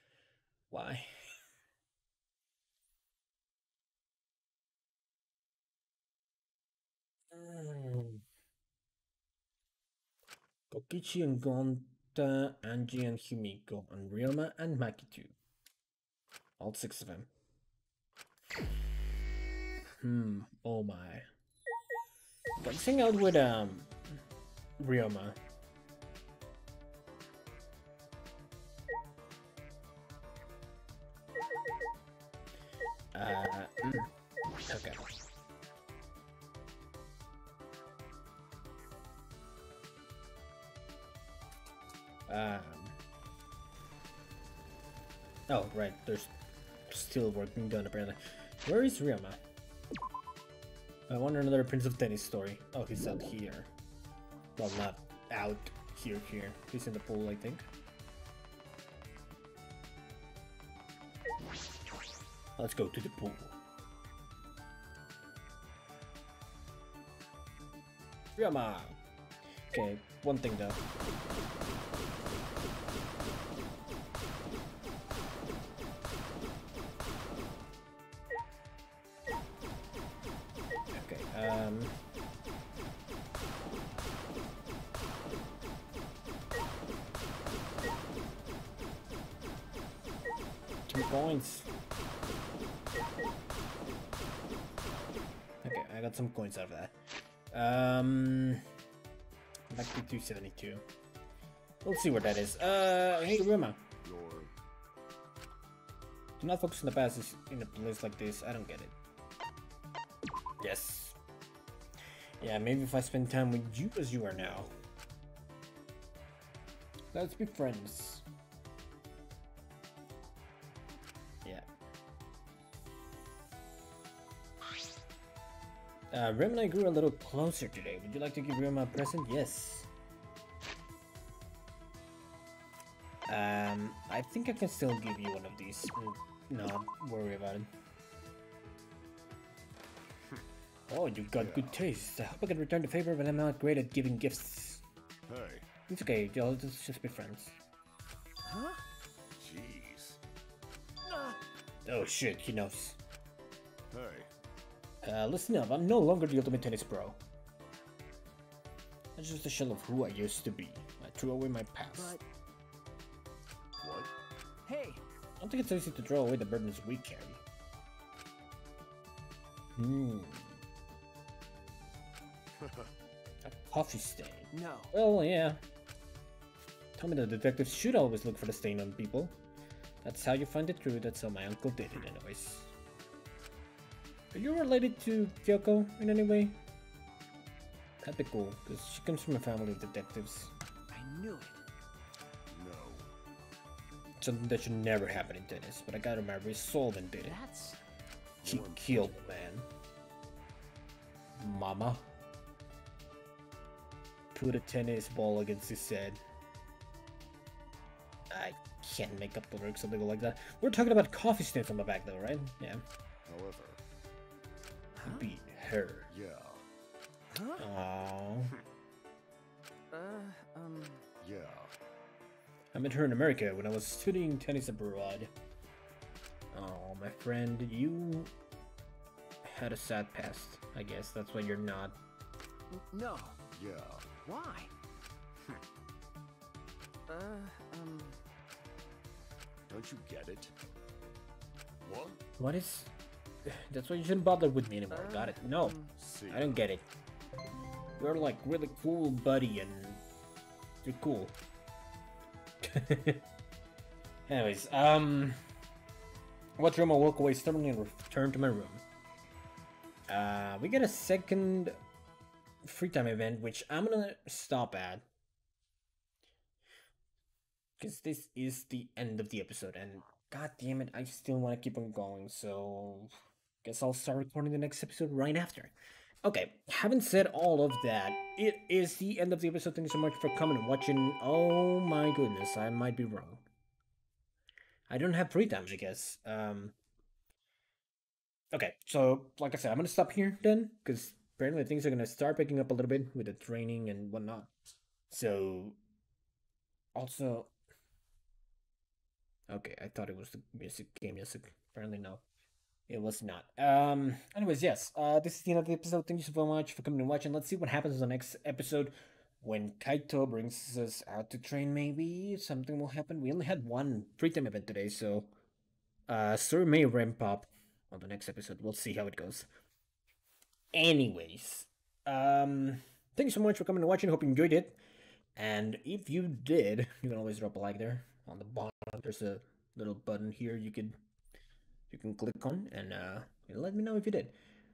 Why? Kokichi and Gonta, Angie and Himiko, and Ryoma and Maki too. All six of them. Hmm, oh my. Let's hang out with, um, Ryoma. Uh, mm, okay. Um. Oh, right. There's still work being done apparently. Where is Ryoma? I want another Prince of Tennis story. Oh, he's out here. Well, not out here. Here, he's in the pool, I think. Let's go to the pool. Ryoma. Okay, one thing though. Coins out of that. Um... To 272. We'll see what that is. Uh, hey, Ryoma. Do not focus on the past in a place like this. I don't get it. Yes. Yeah, maybe if I spend time with you as you are now. Let's be friends. Uh, Rim and I grew a little closer today. Would you like to give Rim a present? Yes. Um, I think I can still give you one of these. No, worry about it. Oh, you've got good taste. I hope I can return the favor, but I'm not great at giving gifts. hey, It's okay, y'all. Let's just be friends. Huh? jeez. Oh shit, he knows. Hey, Uh, listen up. I'm no longer the ultimate tennis pro. I'm just a shell of who I used to be. I threw away my past. But what? hey, I don't think it's easy to throw away the burdens we carry. Hmm. A coffee stain. no. Well, yeah. Tell me the detectives should always look for the stain on people. That's how you find the truth. That's how my uncle did it, anyways. Are you related to Kyoko in any way? That'd be cool, because she comes from a family of detectives. I knew it. No. Something that should never happen in tennis, but I gotta remember and did it. That's He killed the man. Mama. Put a tennis ball against his head. I can't make up the lyrics, something like that. We're talking about coffee stains on the back though, right? Yeah. However, huh? Beat her. yeah, Huh? Aww. Uh, um, yeah. I met her in America when I was studying tennis abroad. Oh, my friend, you had a sad past. I guess that's why you're not. no. Yeah. Why? uh, um, Don't you get it? What? What is? That's why you shouldn't bother with me anymore. Got it? No, I don't get it. You're like really cool, buddy, and you're cool. Anyways, um, watch room. I walk away stubbornly and return to my room. Uh, we get a second free time event, which I'm gonna stop at because this is the end of the episode, and god damn it, I still want to keep on going. So, guess I'll start recording the next episode right after. Okay, having said all of that, it is the end of the episode. Thank you so much for coming and watching. Oh my goodness, I might be wrong. I don't have free time, I guess. Um. Okay, so like I said, I'm gonna stop here then, because apparently things are gonna start picking up a little bit with the training and whatnot. So, also, okay, I thought it was the music game music. Apparently, no. It was not. Um. Anyways, yes. Uh, this is the end of the episode. Thank you so much for coming and watching. Let's see what happens in the next episode when Kaito brings us out to train. Maybe something will happen. We only had one free time event today, so uh, story may ramp up on the next episode. We'll see how it goes. Anyways, um, thank you so much for coming and watching. Hope you enjoyed it. And if you did, you can always drop a like there on the bottom. There's a little button here you could you can click on and uh, let me know if you did.